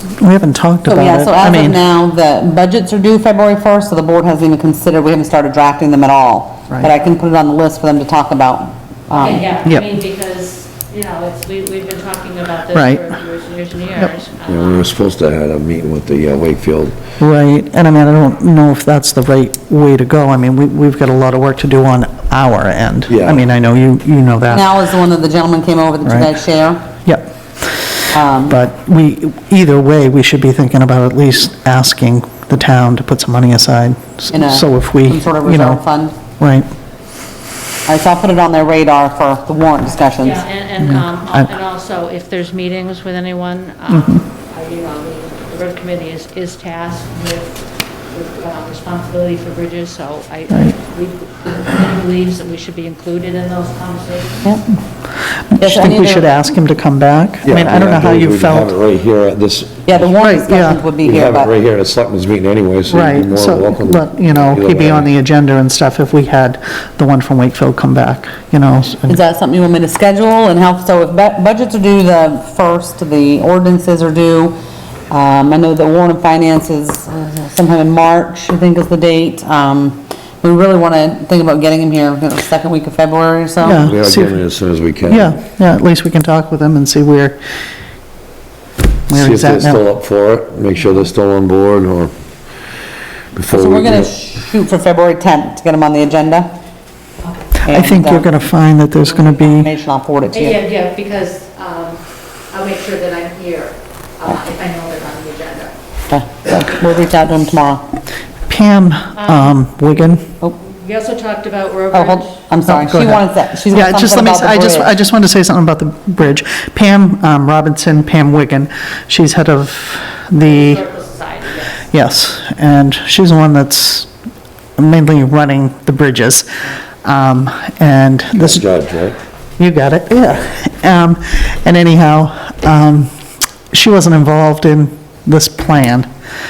We haven't talked So, about Oh, yeah, it. so I as of mean, now, the budgets are due February 1st, so the board hasn't even considered, we haven't started drafting them at all. Right. But I can put it on the list for them to talk about. um, Yeah, Yep. I mean, because, you know, it's, we, we've been talking about this Right. for years and years and years. Yeah, we were supposed to have a meeting with the uh, Wakefield. Right, and I mean, I don't know if that's the right way to go. I mean, we, we've got a lot of work to do on our end. Yeah. I mean, I know you, you know that. Now is the one that the gentleman came over to Right. that share. Yep, Um, but we, either way, we should be thinking about at least asking the town to put some money aside. in a, So if we, some sort of you know. reserve fund. Right, All right, so I'll put it on their radar for the warrant discussions. Yeah, and, Mm-hmm. and, um, I- and also, if there's meetings with anyone, um, Mm-hmm. uh, you know, the road committee is, is tasked with, with um, responsibility for bridges, so I, we, the committee believes that we should be included in those conversations. I Yes, I think need we to- should ask him to come back. I mean, I don't know how you We have felt. it right here at this, Yeah, the warrant Right, yeah. discussions would be we here, have it but right here at Selectmen's meeting anyway, so you'd be Right, more so, than welcome. look, you know, either he'd be way. on the agenda and stuff if we had the one from Wakefield come back, you know. and- is that something you want me to schedule and help? So if bu- budgets are due the first, the ordinances are due. Um, I know the warrant and finance is uh, sometime in March, I think is the date. Um, we really want to think about getting him here, you know, the second week of February or so. Yeah. We are See if- getting it as soon as we can. Yeah, yeah, at least we can talk with them and see where, where See if he's they're at now. still up for it, make sure they're still on board or before So we we're do going to it. shoot for February 10th to get him on the agenda. uh, I think you're gonna find that there's gonna be, Information, I'll forward it to you. Yeah, yeah, because, um, I'll make sure that I'm here, uh, if I know they're on the agenda. Okay, so We'll reach out to him tomorrow. Pam, um, Wigan. We also talked about Oh, Robert. hold, I'm Oh, sorry, Oh, go she ahead. wanted that, she's Yeah, got just let something me, about I just, I the just wanted to say something about the bridge. Pam um, Robinson, Pam Wigan, she's head of the, Historical Society, yes. yes, and she's the one that's mainly running the bridges. Um, and this, Judge, right? You got it, yeah. Um, And anyhow, um, she wasn't involved in this plan,